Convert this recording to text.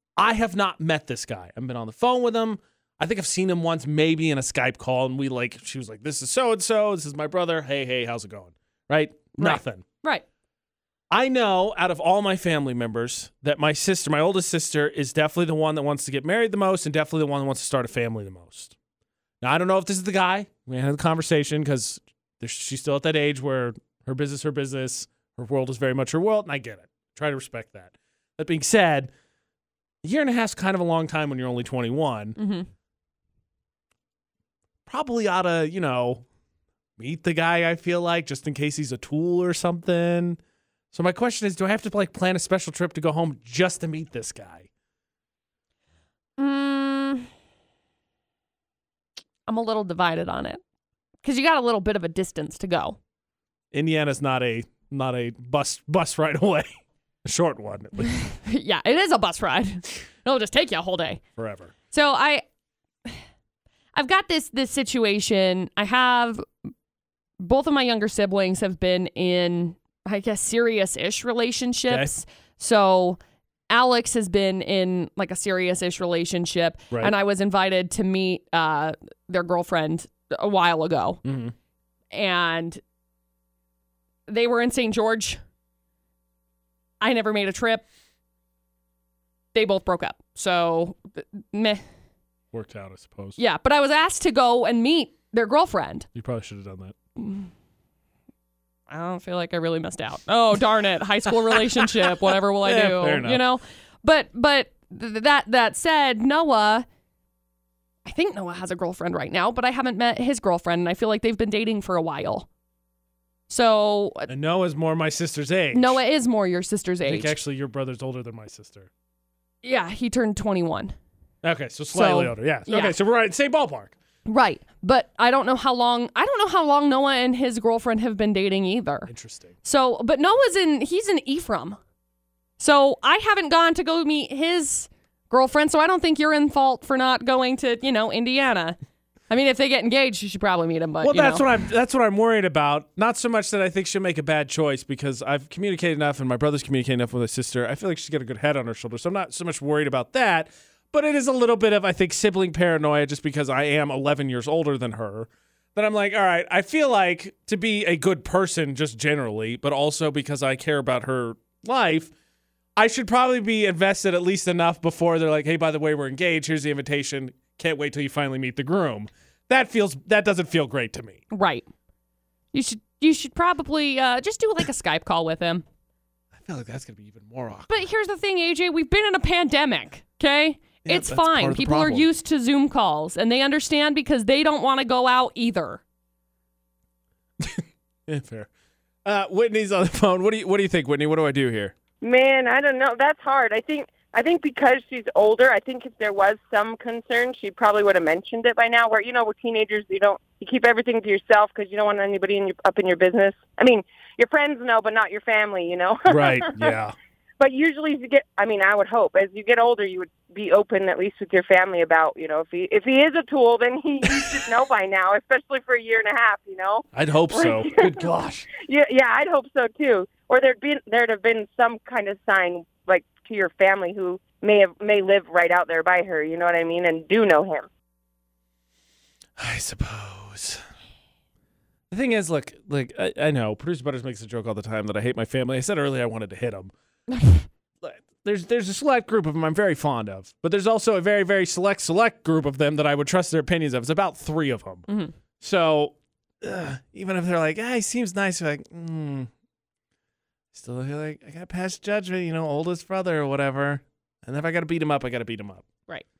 I have not met this guy. I've been on the phone with him. I think I've seen him once, maybe in a Skype call, and we like she was like, "This is so and so. This is my brother. Hey, hey, how's it going?" Right? Nothing. Right. I know out of all my family members that my sister, my oldest sister, is definitely the one that wants to get married the most and definitely the one that wants to start a family the most. Now, I don't know if this is the guy. We had a conversation because she's still at that age where her business, her business, her world is very much her world, and I get it. Try to respect that. That being said, a year and a half's kind of a long time when you're only 21. Mm-hmm. Probably ought to, you know, meet the guy, I feel like, just in case he's a tool or something. So my question is, do I have to like plan a special trip to go home just to meet this guy? Mm, I'm a little divided on it because you got a little bit of a distance to go. Indiana's not a not a bus bus right away. a short one, at least yeah, it is a bus ride. It'll just take you a whole day. forever. So I I've got this this situation. I have both of my younger siblings have been in I guess serious-ish relationships. So Alex has been in like a serious-ish relationship Right. and I was invited to meet uh their girlfriend a while ago Mm-hmm. and they were in St. George. I never made a trip. They both broke up. So th- meh Worked out, I suppose. yeah, but I was asked to go and meet their girlfriend. You probably should have done that. I don't feel like I really missed out. Oh darn it! High school relationship. Whatever will I Yeah, do? fair enough. You know, but but th- that that said, Noah. I think Noah has a girlfriend right now, but I haven't met his girlfriend, and I feel like they've been dating for a while. So uh, And Noah's more my sister's age. Noah is more your sister's I age. think actually your brother's older than my sister. yeah, he turned twenty-one. Okay, so slightly So, older. Yeah. yeah. Okay, so we're right, same ballpark. Right, but I don't know how long. I don't know how long Noah and his girlfriend have been dating either. Interesting. So, but Noah's in, he's in Ephraim. So I haven't gone to go meet his girlfriend. So I don't think you're in fault for not going to, you know, Indiana. I mean, if they get engaged, you should probably meet him. But Well, you that's know. what I'm. That's what I'm worried about. Not so much that I think she'll make a bad choice because I've communicated enough, and my brother's communicated enough with his sister. I feel like she's got a good head on her shoulder, so I'm not so much worried about that. But it is a little bit of I think sibling paranoia, just because I am 11 years older than her. That I'm like, all right, I feel like to be a good person, just generally, but also because I care about her life. I should probably be invested at least enough before they're like, hey, by the way, we're engaged. Here's the invitation. Can't wait till you finally meet the groom. That feels that doesn't feel great to me. right. You should, you should probably uh, just do like a Skype call with him. feel like that's gonna be even more awkward. But here's the thing, AJ, we've been in a pandemic, okay? Yeah, it's that's part fine. of the People are problem. used to Zoom calls and they understand because they don't want to go out either. Yeah, fair. Uh, Whitney's on the phone. What do you What do you think, Whitney? What do I do here? Man, I don't know. That's hard. I think I think because she's older, I think if there was some concern, she probably would have mentioned it by now. Where you know we're teenagers, you don't you keep everything to yourself because you don't want anybody in your, up in your business. I mean, your friends know, but not your family. You know. Right. Yeah. but usually, if you get. I mean, I would hope as you get older, you would be open at least with your family about you know if he if he is a tool, then he you should know by now, especially for a year and a half. You know. I'd hope so. Good gosh. Yeah, yeah, I'd hope so too. Or there'd been there'd have been some kind of sign like to your family who may have may live right out there by her. You know what I mean, and do know him. I suppose. The thing is, look, like I, I know producer Butters makes a joke all the time that I hate my family. I said earlier I wanted to hit him. there's there's a select group of them I'm very fond of, but there's also a very very select select group of them that I would trust their opinions of. It's about three of them. Mhm. So ugh, even if they're like, ah, he seems nice, you're like, mm, still feel like I got past judgment, you know, oldest brother or whatever. And if I got to beat him up, I got to beat him up. Right.